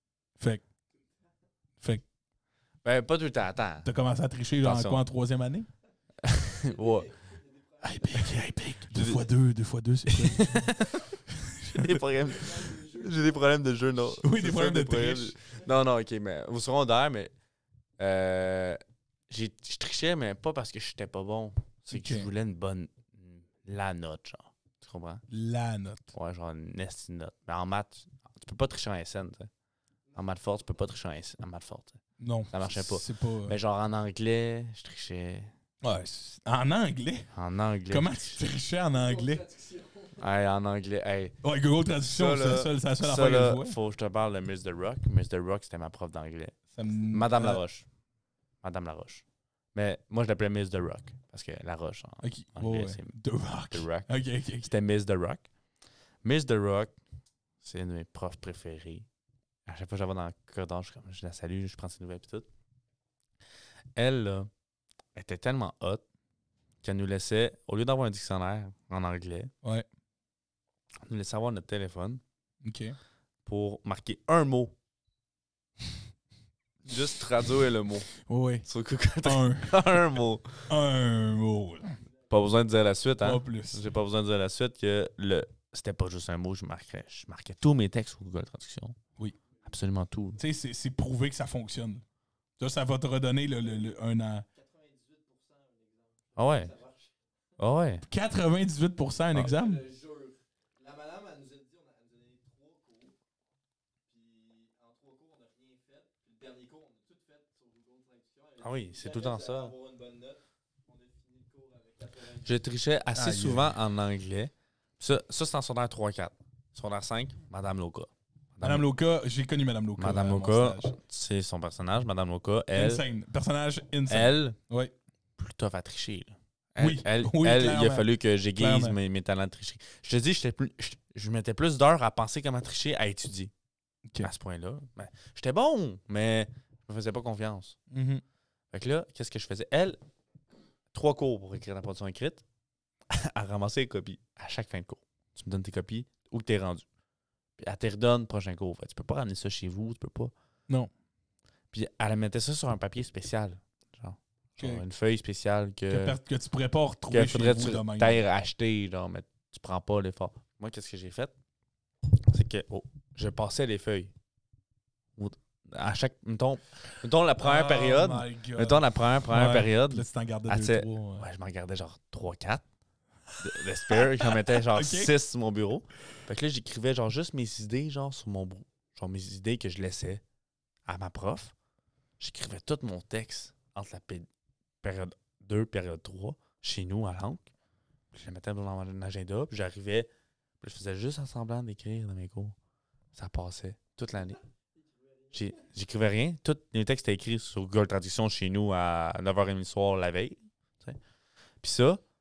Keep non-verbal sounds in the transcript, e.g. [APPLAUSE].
Fait que Ben, pas tout le temps, [LAUGHS] attends. t'as commencé à tricher genre Attention. quoi en troisième année? ouais. Hey, pic, hey, pic. Deux fois deux, deux fois deux, [LAUGHS] c'est quoi? J'ai des problèmes. J'ai des problèmes de jeu, non. Oui, des C'est ça, problèmes de triche. Non, non, ok, mais au secondaire, mais. Euh, j'ai- je trichais, mais pas parce que j'étais pas bon. C'est que Ok. je voulais une bonne. La note, genre. Tu comprends? La note. Ouais, genre une esti de note. Mais en maths, tu peux pas tricher en SN, tu sais. En maths forte, tu peux pas tricher en, SN, en maths forte. Non. Ça marchait pas. C'est pas... Mais genre en anglais, je trichais. Ouais, c'est- en anglais? En anglais. Comment tu trichais en anglais? Hey, en anglais. Hey, Ouais, Google Traduction, Ça, c'est la là, seule, c'est la seule ça, affaire que je là, vois. faut que je te parle de Miss The Rock. Miss The Rock, c'était ma prof d'anglais. Ça me- Madame euh, Laroche. Madame Laroche. Mais moi, je l'appelais Miss The Rock. Parce que Laroche, en Ok, anglais, ouais, ouais. c'est The Rock. The Rock. Ok, ok, ok. C'était Miss The Rock. Miss The Rock, c'est une de mes profs préférées. À chaque fois que j'avais dans le corridor, je, suis comme, je la salue, je prends ses nouvelles et tout. Elle, là, elle était tellement hot qu'elle nous laissait, au lieu d'avoir un dictionnaire en anglais, Ouais. elle nous laissait avoir notre téléphone Ok. pour marquer un mot. [LAUGHS] Juste traduire le mot. Ouais, ouais. Sur Google Trad- Un, [LAUGHS] un mot. un mot. là. Pas besoin de dire la suite, hein? Pas plus. J'ai pas besoin de dire la suite que le c'était pas juste un mot, je marquais, je marquais tous mes textes sur Google Traduction. Oui. Absolument tout. Tu sais, c'est- c'est prouvé que ça fonctionne. Ça, ça va te redonner le, le- le- un an. Ah ouais. Ah ouais. 98% un Ah. examen? Euh, La madame, elle nous a dit, on a, elle nous a donné trois cours. Puis en trois cours, on n'a rien fait. Puis le dernier cours, on a tout fait sur Google Traduction. Elle a Ah dit, oui, c'est tout le temps Jamais ça. vous allez avoir une bonne note. On a fini le cours avec 90. Je trichais assez Aïe. souvent en anglais. Ça, ça c'est en secondaire 3-4. Secondaire 5, Madame Loca. Madame Loca, j'ai connu Madame Loca. Madame à mon Loca, stage. c'est son personnage, Madame Loca, elle, Insane. Personnage insane. elle, Ouais. plus tough à tricher. là. Elle, Oui. elle, Oui, elle, il a clairement. fallu que j'aiguise Clairement. mes, mes talents de tricher. Je te dis, j'étais plus, je, je mettais plus d'heures à penser comment tricher, à étudier. Ok. À ce point-là, ben, j'étais bon, mais je me faisais pas confiance. Mhm. Fait que là, qu'est-ce que je faisais? Elle, trois cours pour écrire la production écrite. [LAUGHS] à ramasser les copies à chaque fin de cours. Tu me donnes tes copies, où t'es rendu. Puis elle te redonne prochain cours. Fait que tu peux pas ramener ça chez vous, tu peux pas. Non. Puis elle mettait ça sur un papier spécial. Genre, Genre une feuille spéciale que, que, per- que tu pourrais pas retrouver que chez faudrait vous que tu demain. t'ailles acheter, genre, mais tu prends pas l'effort. Moi, qu'est-ce que j'ai fait? C'est que oh, je passais les feuilles. Au- À chaque. Mettons, mettons la première période. Mettons la première, première Ouais. période. Oh Là, tu t'en gardais Ah, tu deux, sais, trois. euh, ouais. Ouais, je m'en gardais genre 3-4. Le spare, j'en mettais genre Ok. 6 sur mon bureau. Fait que là, j'écrivais genre juste mes idées, genre sur mon bureau. Genre mes idées que je laissais à ma prof. J'écrivais tout mon texte entre la pé- période 2 période 3, chez nous à l'encre. Puis je le mettais dans mon agenda, puis j'arrivais. Puis je faisais juste en semblant d'écrire dans mes cours. Ça passait toute l'année. J'ai- J'écrivais rien. Tous les textes étaient écrits sur Google Traduction chez nous à 9h30 le soir la veille. tu sais. Puis ça,